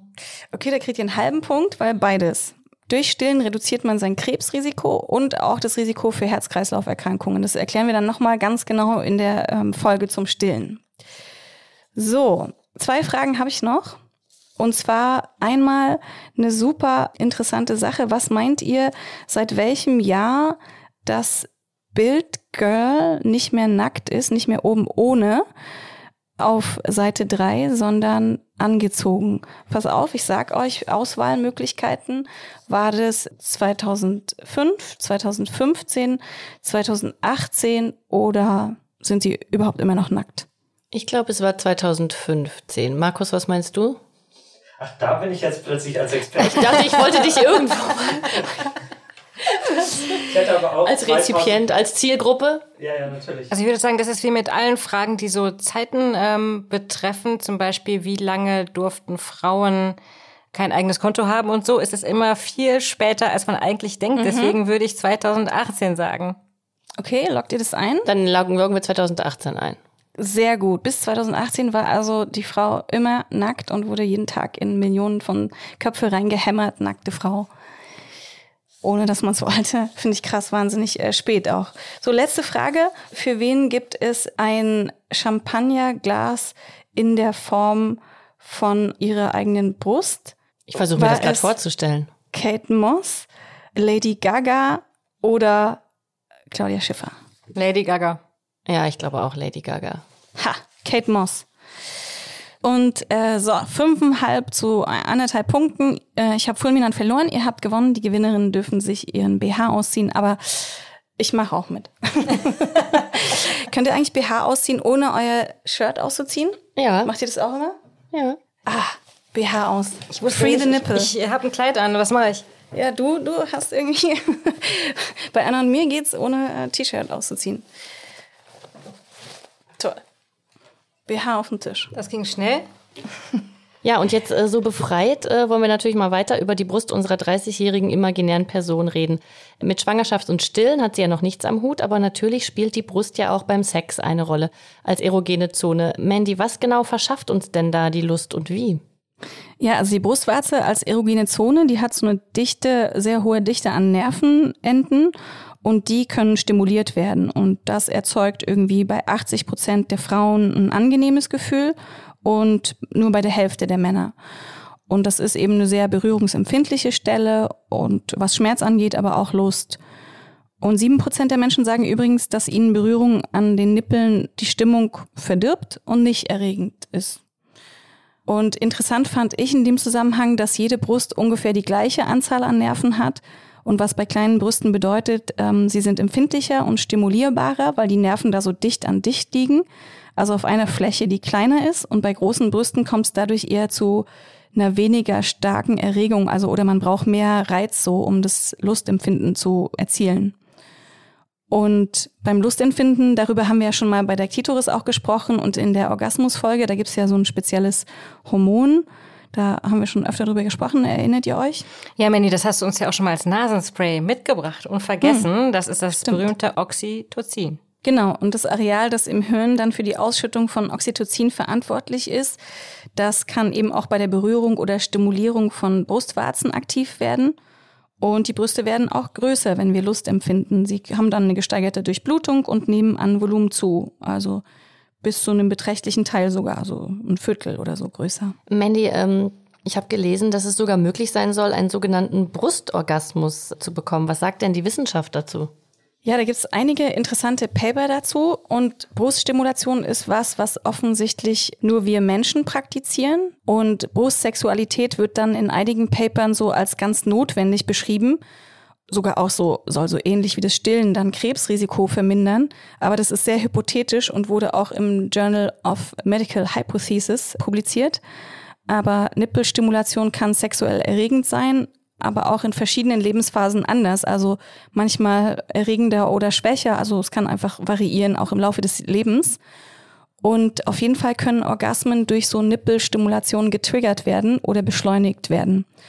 Okay, da kriegt ihr einen halben Punkt, weil beides. Durch Stillen reduziert man sein Krebsrisiko und auch das Risiko für Herz-Kreislauf-Erkrankungen. Das erklären wir dann nochmal ganz genau in der ähm, Folge zum Stillen. So, zwei Fragen habe ich noch. Und zwar einmal eine super interessante Sache. Was meint ihr, seit welchem Jahr das Bild Girl nicht mehr nackt ist, nicht mehr oben ohne? auf Seite 3, sondern angezogen. Pass auf, ich sag euch, Auswahlmöglichkeiten war das 2005, 2015, 2018 oder sind sie überhaupt immer noch nackt? Ich glaube, es war 2015. Markus, was meinst du? Ach, da bin ich jetzt plötzlich als Experte. Ich dachte, ich wollte dich irgendwo Ich hätte aber auch als 2000 Rezipient, als Zielgruppe. Ja, ja, natürlich. Also ich würde sagen, das ist wie mit allen Fragen, die so Zeiten ähm, betreffen. Zum Beispiel, wie lange durften Frauen kein eigenes Konto haben und so, ist es immer viel später, als man eigentlich denkt. Deswegen würde ich 2018 sagen. Okay, lockt ihr das ein? Dann loggen wir 2018 ein. Sehr gut. Bis 2018 war also die Frau immer nackt und wurde jeden Tag in Millionen von Köpfe reingehämmert, nackte Frau. ohne dass man es wollte. Finde ich krass, wahnsinnig äh, spät auch. So, letzte Frage. Für wen gibt es ein Champagnerglas in der Form von ihrer eigenen Brust? Ich versuche mir das gerade vorzustellen. Kate Moss, Lady Gaga oder Claudia Schiffer? Lady Gaga. Ja, ich glaube auch Lady Gaga. Ha, Kate Moss. Und äh, so, fünfeinhalb zu anderthalb Punkten. Äh, ich habe Fulminant verloren, ihr habt gewonnen. Die Gewinnerinnen dürfen sich ihren BH ausziehen, aber ich mache auch mit. Könnt ihr eigentlich BH ausziehen, ohne euer Shirt auszuziehen? Ja. Macht ihr das auch immer? Ja. Ah, BH aus. Ich wusste Free nicht, the nipple. Ich, ich habe ein Kleid an, was mache ich? ja, du, du hast irgendwie. Bei Anna und mir geht's ohne äh, T-Shirt auszuziehen. Toll. BH auf dem Tisch. Das ging schnell. Ja, und jetzt äh, so befreit äh, wollen wir natürlich mal weiter über die Brust unserer 30-jährigen imaginären Person reden. Mit Schwangerschaft und Stillen hat sie ja noch nichts am Hut, aber natürlich spielt die Brust ja auch beim Sex eine Rolle als erogene Zone. Mandy, was genau verschafft uns denn da die Lust und wie? Ja, also die Brustwarze als erogene Zone, die hat so eine dichte, sehr hohe Dichte an Nervenenden und die können stimuliert werden. Und das erzeugt irgendwie bei 80 Prozent der Frauen ein angenehmes Gefühl und nur bei der Hälfte der Männer. Und das ist eben eine sehr berührungsempfindliche Stelle und was Schmerz angeht, aber auch Lust. Und sieben Prozent der Menschen sagen übrigens, dass ihnen Berührung an den Nippeln die Stimmung verdirbt und nicht erregend ist. Und interessant fand ich in dem Zusammenhang, dass jede Brust ungefähr die gleiche Anzahl an Nerven hat. Und was bei kleinen Brüsten bedeutet, ähm, sie sind empfindlicher und stimulierbarer, weil die Nerven da so dicht an dicht liegen. Also auf einer Fläche, die kleiner ist. Und bei großen Brüsten kommt es dadurch eher zu einer weniger starken Erregung. Also oder man braucht mehr Reiz so, um das Lustempfinden zu erzielen. Und beim Lustempfinden, darüber haben wir ja schon mal bei der Klitoris auch gesprochen und in der Orgasmusfolge, da gibt's ja so ein spezielles Hormon. Da haben wir schon öfter drüber gesprochen, erinnert ihr euch? Ja, Mandy, das hast du uns ja auch schon mal als Nasenspray mitgebracht und vergessen. Das ist das berühmte Oxytocin. Genau, und das Areal, das im Hirn dann für die Ausschüttung von Oxytocin verantwortlich ist, das kann eben auch bei der Berührung oder Stimulierung von Brustwarzen aktiv werden. Und die Brüste werden auch größer, wenn wir Lust empfinden. Sie haben dann eine gesteigerte Durchblutung und nehmen an Volumen zu. Also bis zu einem beträchtlichen Teil sogar, so ein Viertel oder so größer. Mandy, ähm, ich habe gelesen, dass es sogar möglich sein soll, einen sogenannten Brustorgasmus zu bekommen. Was sagt denn die Wissenschaft dazu? Ja, da gibt's einige interessante Paper dazu und Bruststimulation ist was, was offensichtlich nur wir Menschen praktizieren und Brustsexualität wird dann in einigen Papern so als ganz notwendig beschrieben. Sogar auch so, soll so ähnlich wie das Stillen dann Krebsrisiko vermindern. Aber das ist sehr hypothetisch und wurde auch im Journal of Medical Hypothesis publiziert. Aber Nippelstimulation kann sexuell erregend sein, aber auch in verschiedenen Lebensphasen anders. Also manchmal erregender oder schwächer. Also es kann einfach variieren, auch im Laufe des Lebens. Und auf jeden Fall können Orgasmen durch so Nippelstimulation getriggert werden oder beschleunigt werden.